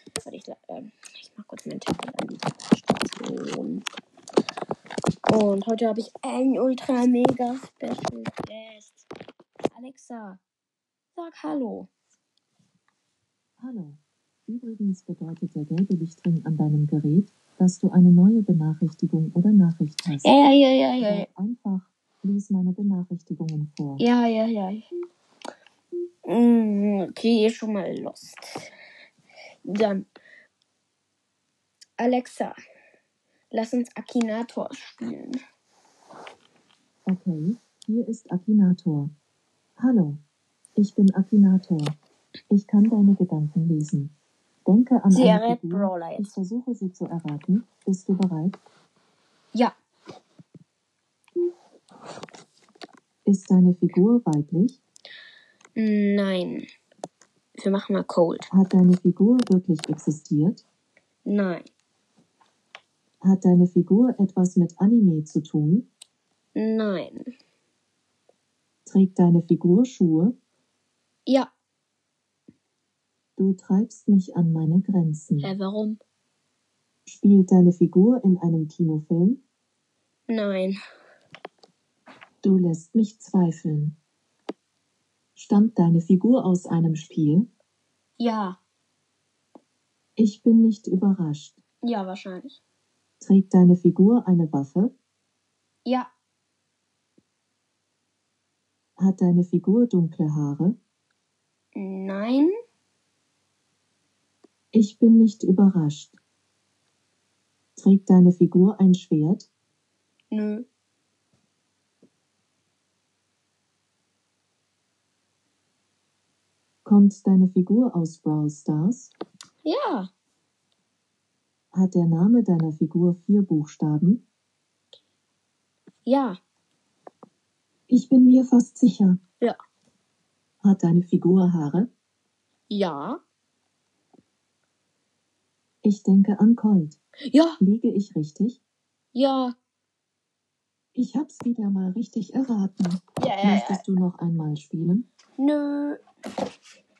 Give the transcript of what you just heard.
Warte, ich, äh, ich mach kurz mein Tablet an die Station. Und heute habe ich einen ultra mega Special Guest. Alexa, sag Hallo. Hallo. Übrigens bedeutet der gelbe Lichtring an deinem Gerät, dass du eine neue Benachrichtigung oder Nachricht hast. Ja, ja, ja, ja, ja. Oder Einfach lies meine Benachrichtigungen vor. Ja, ja, ja. Mm, Okay, schon mal lost. Dann. Alexa, lass uns Akinator spielen. Okay, hier ist Akinator. Hallo. Ich bin Akinator. Ich kann deine Gedanken lesen. Denke an Sie eine errät Figur. Brawler Ich jetzt. versuche sie zu erraten. Bist du bereit? Ja, Ist deine Figur weiblich? nein. Wir machen mal Cold. Hat deine Figur wirklich existiert? Nein, Hat deine Figur etwas mit Anime zu tun? nein. Trägt deine Figur Schuhe? Ja, Du treibst mich an meine Grenzen. äh, warum? Spielt deine Figur in einem Kinofilm? Nein, Du lässt mich zweifeln. Stammt deine Figur aus einem Spiel? ja, Ich bin nicht überrascht. ja, wahrscheinlich. Trägt deine Figur eine Waffe? Ja, Hat deine Figur dunkle Haare? nein, Ich bin nicht überrascht. Trägt deine Figur ein Schwert? nö, Kommt deine Figur aus Brawl Stars? ja, Hat der Name deiner Figur vier Buchstaben? ja, Ich bin mir fast sicher. Ja. Hat deine Figur Haare? ja, Ich denke an Colt. ja, Liege ich richtig? ja, Ich hab's wieder mal richtig erraten. ja, ja, ja. Möchtest du noch einmal spielen? Nö.